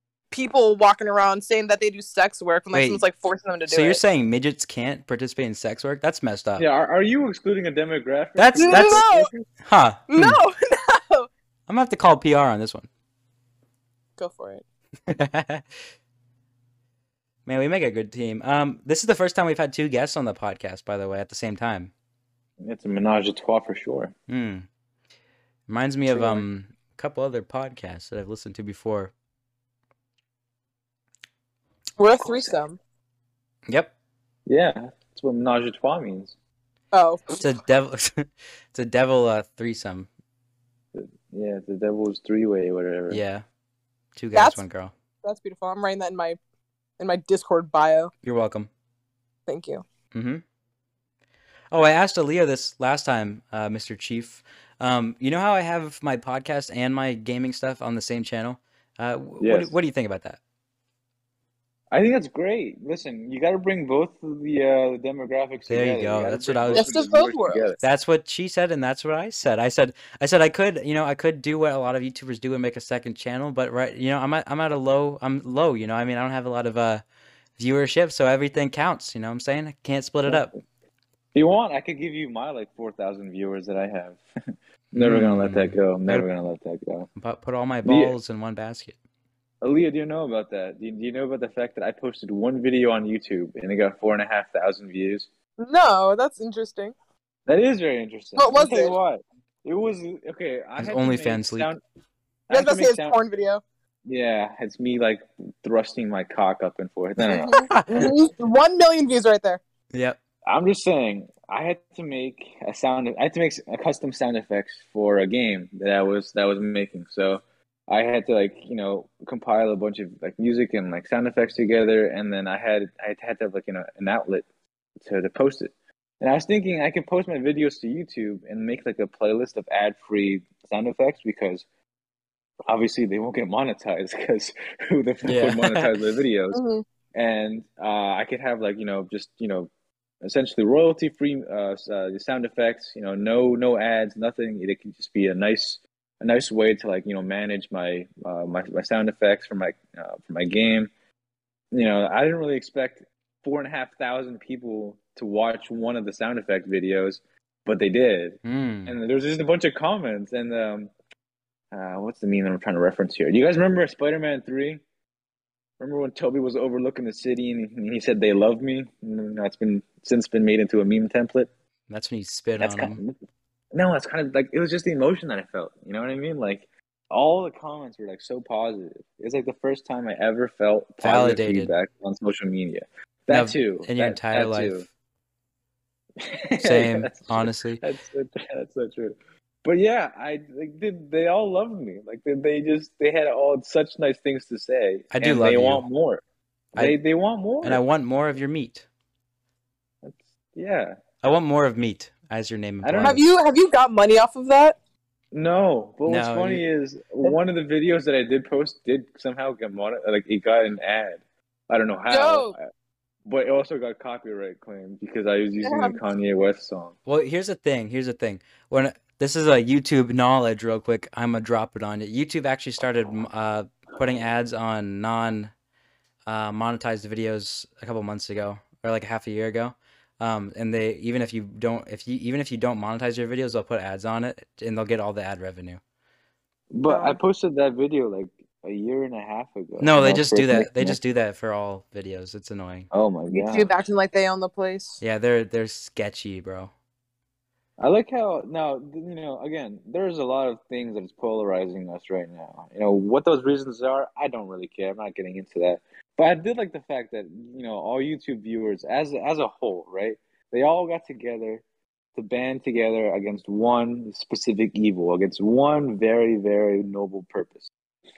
people walking around saying that they do sex work and like Wait, someone's like forcing them to do it. so you're it. saying midgets can't participate in sex work? That's messed up. Yeah, are, are you excluding a demographic? That's- from that's- No. Huh. Hmm. no, no. I'm gonna have to call PR on this one. Go for it. Man, we make a good team. Um, this is the first time we've had two guests on the podcast, by the way, at the same time. It's a menage a trois for sure. Hmm. Reminds me of um a couple other podcasts that I've listened to before. We're a threesome. Yep. Yeah, that's what menage a trois means. Oh, It's a devil. it's a devil uh, threesome. Yeah, the devil's three way, whatever. Yeah, two guys, That's- one girl. that's beautiful. I'm writing that in my in my Discord bio. You're welcome. Thank you. Mm-hmm. Oh, I asked Eleah this last time, uh, Mr. Chief. Um, you know how I have my podcast and my gaming stuff on the same channel? Uh, wh- what, Yes. do- what do you think about that? I think that's great. Listen, you got to bring both of the uh, the demographics There you go. gotta That's what I was- both Best the of both worlds. That's what she said, and that's what I said. I said, I said I could, you know, I could do what a lot of YouTubers do and make a second channel, but right, you know, I'm at, I'm at a low, I'm low, you know. I mean, I don't have a lot of uh viewership, so everything counts. You know what I'm saying? I can't split it up. If you want, I could give you my like four thousand viewers that I have. Never gonna let that go. I'm never gonna let that go. But put all my The- balls in one basket. Eleah, do you know about that? Do you, do you know about the fact that I posted one video on YouTube and it got four and a half thousand views? No, that's interesting. That is very interesting. What was I'll tell you it? what. It was okay. I It's had to make OnlyFans leak. sound- I I had was to gonna say make it's sound- porn video. Yeah, it's me like thrusting my cock up and forth. No, no, no. One million views right there. Yep. I'm just saying, I had to make a sound. I had to make a custom sound effects for a game that I was that I was making. So I had to like you know compile a bunch of like music and like sound effects together, and then I had I had to have like you know an outlet to to post it. And I was thinking I could post my videos to YouTube and make like a playlist of ad free sound effects because obviously they won't get monetized because who the fuck Yeah. would monetize their videos? Mhm. And uh, I could have like you know just you know essentially royalty free uh, uh, sound effects. You know, no no ads, nothing. It could just be a nice a nice way to like you know manage my uh, my my sound effects for my uh, for my game. You know, I didn't really expect four and a half thousand people to watch one of the sound effect videos, but they did. Mm. And there was just a bunch of comments. And um, uh, what's the meme that I'm trying to reference here? Do you guys remember Spider-Man Three? Remember when Tobey was overlooking the city and he, he said they love me? And that's been since been made into a meme template. That's when you spit That's on kind of no, that's kind of like it was just the emotion that I felt. You know what I mean? Like all the comments were like so positive. It's like the first time I ever felt positive Validated. feedback on social media. That Now, too. In your That- entire that life. too. Same, That's true. honestly. That's so, that's so true. But yeah, I like they, they all loved me. Like they, they just they had all such nice things to say. I do and love they you. want more. I- They they want more. And I want more of your meat. That's, yeah. I want more of meat, as your name I don't implies. Have you have you got money off of that? No, but what's No, funny is one of the videos that I did post did somehow get mon like it got an ad. I don't know how, Yo. but it also got copyright claimed because I was using Yeah. a Kanye West song. Well, here's the thing. Here's the thing. When this is a YouTube knowledge, real quick, I'm gonna drop it on you. YouTube actually started uh, putting ads on non uh, monetized videos a couple months ago, or like half a year ago. Um, and they even if you don't, if you even if you don't monetize your videos, they'll put ads on it, and they'll get all the ad revenue. But. I posted that video like a year and a half ago. No, they just do that. They just do that for all videos. It's annoying. Oh my god. YouTube acting like they own the place. Yeah, they're they're sketchy, bro. I like how now you know again. There's a lot of things that's polarizing us right now. You know what those reasons are. I don't really care. I'm not getting into that. But I did like the fact that you know all YouTube viewers, as as a whole, right? They all got together to band together against one specific evil, against one very very noble purpose,